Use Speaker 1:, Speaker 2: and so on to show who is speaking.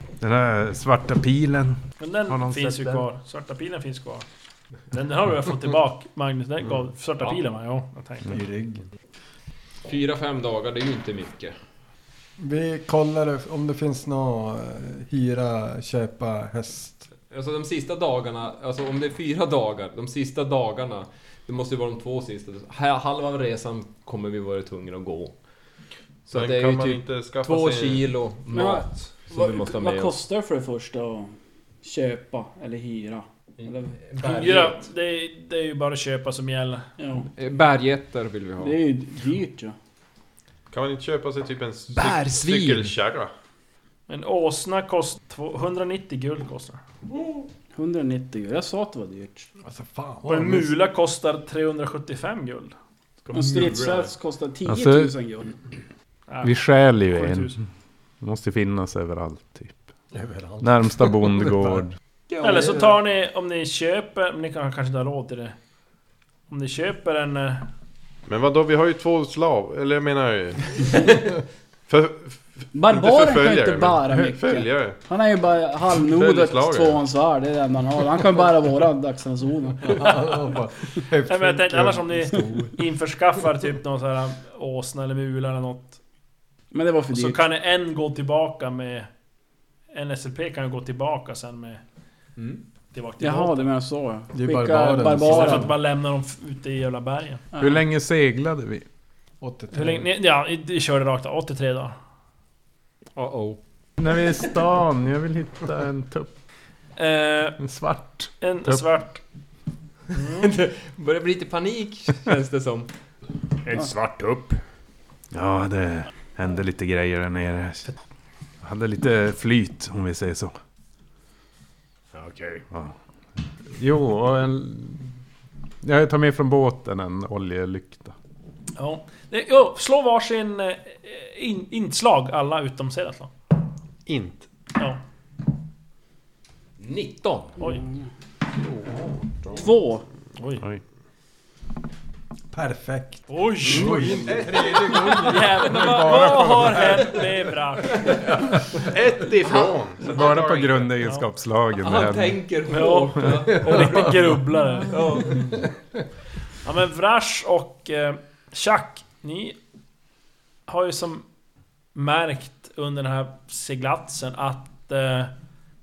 Speaker 1: Den här svarta pilen.
Speaker 2: Men
Speaker 1: Har
Speaker 2: den
Speaker 1: någon
Speaker 2: finns
Speaker 1: sett
Speaker 2: ju
Speaker 1: den?
Speaker 2: kvar. Svarta pilen finns kvar. Den, den har du väl fått tillbaka Magnus? Den gav svarta pilen va? Ja, jag tänkte.
Speaker 3: I ryggen.
Speaker 4: Fyra, fem dagar, det är ju inte mycket.
Speaker 3: Vi kollar om det finns någon eh, hyra, köpa, häst.
Speaker 4: Alltså de sista dagarna, alltså om det är fyra dagar, de sista dagarna, det måste ju vara de två sista. Ha- Halva av resan kommer vi vara tvungna att gå. Så
Speaker 5: men
Speaker 4: det är
Speaker 5: kan
Speaker 4: ju
Speaker 5: man
Speaker 4: typ
Speaker 5: inte skaffa
Speaker 4: två
Speaker 5: sig-
Speaker 4: kilo mat som vi måste ha
Speaker 6: Vad, vad
Speaker 4: med oss.
Speaker 6: kostar det för det första att köpa eller hyra?
Speaker 4: Mm.
Speaker 6: Eller,
Speaker 2: Hyra, det, är- det är ju bara att köpa som gäller.
Speaker 6: ja,
Speaker 4: Eh, Bärgetter vill vi ha.
Speaker 6: det är ju dyrt ju.
Speaker 5: Kan man inte köpa sig typ en cyk-
Speaker 4: Bärsvin.
Speaker 5: cykelkärra?
Speaker 2: En åsna kostar två- 190 guld kostar.
Speaker 6: 190 euro. Jag sa att det var dyrt.
Speaker 3: Alltså fan
Speaker 2: Och
Speaker 3: vad
Speaker 2: en mula kostar 375 guld.
Speaker 6: En stridsvärts kostar 10 000
Speaker 1: Alltså-
Speaker 6: guld.
Speaker 2: Ja,
Speaker 1: Vi stjäl ju en.
Speaker 2: 7000.
Speaker 1: Det måste ju finnas överallt typ.
Speaker 3: Överallt.
Speaker 1: Närmsta bondgård.
Speaker 2: Eller så tar ni, om ni köper, men ni kan, kanske inte har råd till det. Om ni köper en... eh,
Speaker 5: Men vadå, vi har ju två slav, eller jag menar ju... För,
Speaker 6: Barbaren kan ju
Speaker 5: förföljare,
Speaker 6: inte
Speaker 5: men-
Speaker 6: bära mycket.
Speaker 5: följare.
Speaker 6: Han är ju bara halvnodet
Speaker 5: Följeslagare.
Speaker 6: tvåhandsvärd, det är det enda han har. Han kan bära våra dagsransoner.
Speaker 2: Nej, men jag tänkte annars om ni införskaffar typ någon sån här åsna eller mula eller något.
Speaker 6: Men det var för
Speaker 2: Så
Speaker 6: dyrt.
Speaker 2: kan ni en gå tillbaka med... En SLP kan ju gå tillbaka sen med... Tillbaka till
Speaker 6: Jaha,
Speaker 2: båten.
Speaker 6: det menar jag så ja.
Speaker 3: Det är
Speaker 6: Skicka
Speaker 3: barbaren.
Speaker 2: Istället för att
Speaker 6: barbaren.
Speaker 2: bara lämna dem f- ute i jävla bergen.
Speaker 1: Hur länge seglade vi?
Speaker 2: Hur länge... ni- Ja, ni- ni körde rakt av. 83 dagar.
Speaker 4: Uh-oh.
Speaker 1: När vi är i stan. Jag vill hitta en tupp.
Speaker 2: Eh,
Speaker 1: En svart.
Speaker 2: en
Speaker 1: Tupp.
Speaker 2: svart.
Speaker 4: Det börjar bli lite panik, känns det som.
Speaker 7: En svart upp.
Speaker 1: Ja, det hände lite grejer där nere. Jag hade lite flyt, om vi säger så.
Speaker 7: Okej.
Speaker 1: Jo, och en... Jag tar med från båten en oljelykta.
Speaker 2: Ja. Det- Jo, slå varsin eh, in, inslag alla utom Sedatlan.
Speaker 5: Inte.
Speaker 2: Ja.
Speaker 4: 19!
Speaker 2: Oj.
Speaker 6: Två.
Speaker 2: Oj.
Speaker 3: Perfekt.
Speaker 2: Oj! Jävlar vad, vad har hänt med Brash?
Speaker 5: Ett ifrån!
Speaker 1: Bara på grundegenskapslagen.
Speaker 4: Han
Speaker 1: men-
Speaker 4: tänker
Speaker 2: Ja.
Speaker 4: hårt. va?
Speaker 2: Och lite grubblare. Ja. ja men Vrash och eh, Chuck, ni har ju som märkt under den här seglatsen att eh,